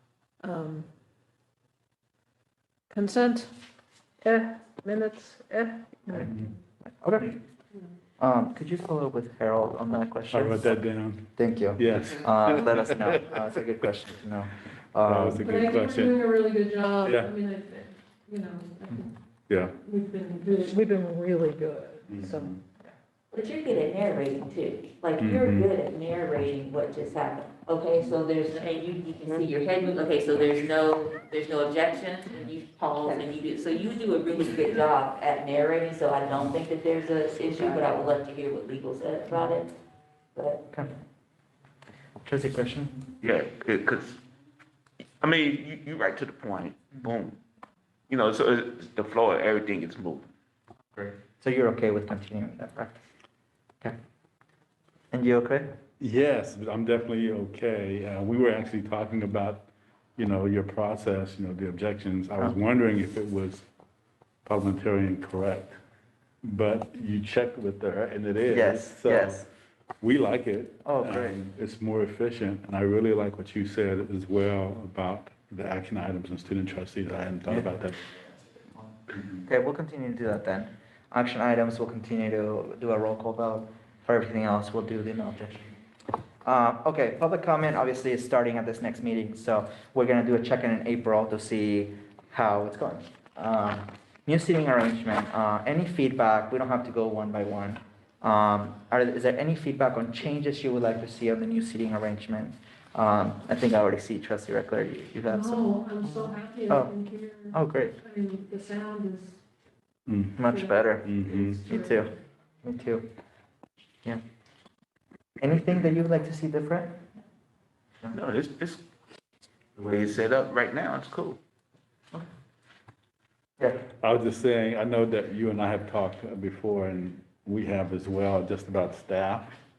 um, Consent, eh, minutes, eh. Okay. Um, could you follow up with Harold on that question? I wrote that down. Thank you. Yes, Uh, let us know. Uh, it's a good question to know. that was a Um, But I good think we're question. doing a really good job. I Yeah. mean, I, think, you know, I think Yeah. we've been, good- we've been really good, so. But you're good at narrating too. Like, you're Mhm. good at narrating what just happened. Okay, so there's, and you, you can see your head move. Okay, so there's no, there's no objection, and you pause and you do. So you do a really good job at narrating, so I don't think that there's a issue, but I would love to hear what legal said about it. But Trustee question? Yeah, because, I mean, you, you right to the point, boom. You know, so it's- the floor, everything is moving. Great. So you're okay with continuing that practice? Okay. And you okay? Yes, but I'm definitely okay. Uh, we were actually talking about, you know, your process, you know, the objections. I Oh. was wondering if it was parliamentarian correct, but you checked with her and it is. Yes, So yes. We like it. Oh, great. Um, It's more efficient, and I really like what you said as well about the action items and student trustees. I hadn't thought about that. Okay, we'll continue to do that then. Action items, we'll continue to do a roll call vote. For everything else, we'll do the no objection. Uh, okay, public comment obviously is starting at this next meeting, so we're gonna do a check-in in April to see how it's going. Um, new seating arrangement, uh, any feedback, we don't have to go one by one. Um, are, is there any feedback on changes you would like to see on the new seating arrangement? Um, I think I already see trustee Reckler, you, you have some. No, I'm so happy I Oh. can hear. Oh, great, I mean, the sound is. Mm, much better. mhm. Me too. Me too. Yeah. Anything that you would like to see different? No, this, this, the way it's set up right now, it's cool. Yeah. I was just saying, I know that you and I have talked before, and we have as well, just about staff.